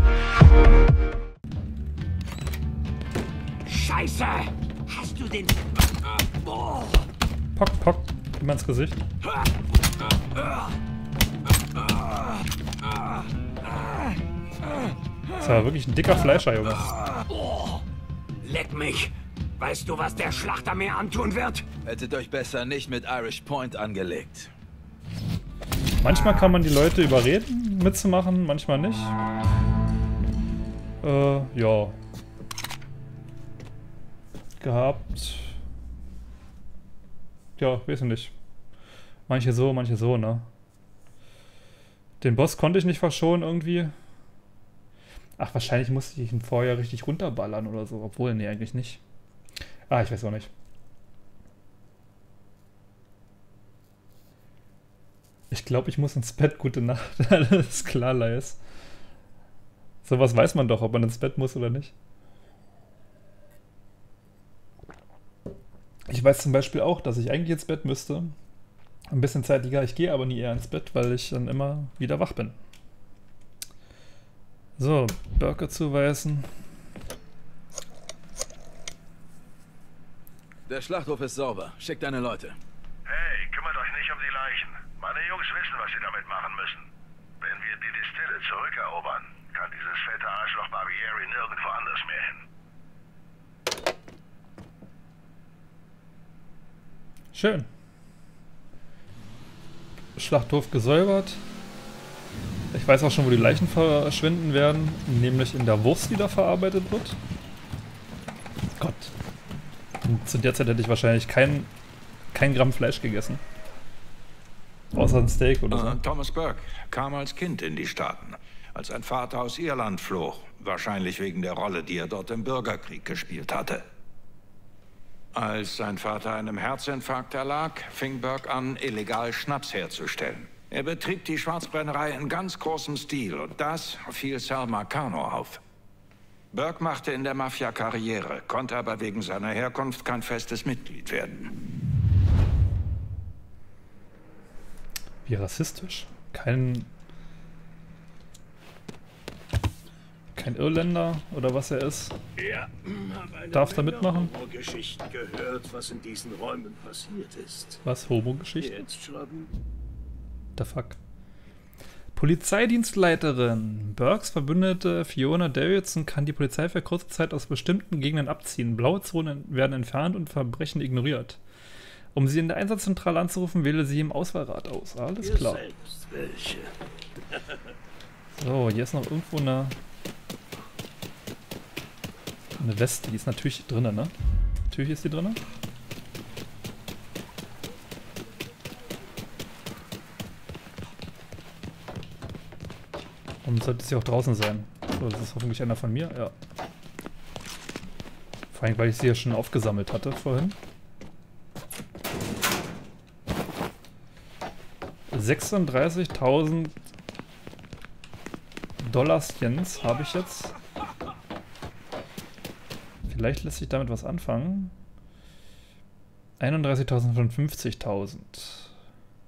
Hast du den... Pock, pock. Immer ins Gesicht. Das war wirklich ein dicker Fleischer, Junge. Leck mich! Weißt du, was der Schlachter mir antun wird? Hättet euch besser nicht mit Irish Point angelegt. Manchmal kann man die Leute überreden, mitzumachen, manchmal nicht. Äh, ja. Gehabt. Ja, weiß ich nicht. Manche so, manche so, ne? Den Boss konnte ich nicht verschonen irgendwie. Ach, wahrscheinlich musste ich ihn vorher richtig runterballern oder so. Obwohl, nee, eigentlich nicht. Ah, ich weiß auch nicht. Ich glaube, ich muss ins Bett. Gute Nacht. Alles klar, Lais. Sowas weiß man doch, ob man ins Bett muss oder nicht. Ich weiß zum Beispiel auch, dass ich eigentlich ins Bett müsste. Ein bisschen zeitlicher. Ich gehe aber nie eher ins Bett, weil ich dann immer wieder wach bin. So, Burger zuweisen. Der Schlachthof ist sauber. Schickt deine Leute. Hey, kümmert euch nicht um die Leichen. Meine Jungs wissen, was sie damit machen müssen. Wenn wir die Distille zurückerobern, kann dieses fette Arschloch Barbieri nirgendwo anders mehr hin. Schön. Schlachthof gesäubert. Ich weiß auch schon, wo die Leichen verschwinden werden, nämlich in der Wurst, die da verarbeitet wird. Gott. Zu der Zeit hätte ich wahrscheinlich kein, kein Gramm Fleisch gegessen. Außer ein Steak oder so. Äh, Thomas Burke kam als Kind in die Staaten, als sein Vater aus Irland floh. Wahrscheinlich wegen der Rolle, die er dort im Bürgerkrieg gespielt hatte. Als sein Vater einem Herzinfarkt erlag, fing Burke an, illegal Schnaps herzustellen. Er betrieb die Schwarzbrennerei in ganz großem Stil und das fiel Sal Marcano auf. Burke machte in der Mafia Karriere, konnte aber wegen seiner Herkunft kein festes Mitglied werden. Wie rassistisch? Kein. Kein Irländer oder was er ist. Ja, Darf da mitmachen? Horrorgeschichten gehört, was in diesen Räumen passiert ist. Was? Homo-Geschichte? Jetzt schreiben. The fuck? Polizeidienstleiterin. Burks Verbündete Fiona Davidson kann die Polizei für kurze Zeit aus bestimmten Gegenden abziehen. Blaue Zonen werden entfernt und Verbrechen ignoriert. Um sie in der Einsatzzentrale anzurufen, wähle sie im Auswahlrat aus. Alles klar. So, hier ist noch irgendwo eine. Eine Weste, die ist natürlich drinne, ne? Natürlich ist die drinne. Und sollte sie auch draußen sein. So, das ist hoffentlich einer von mir, ja. Vor allem, weil ich sie ja schon aufgesammelt hatte vorhin. 36.000 Dollarstjens habe ich jetzt. Vielleicht lässt sich damit was anfangen. 31.000 von 50.000.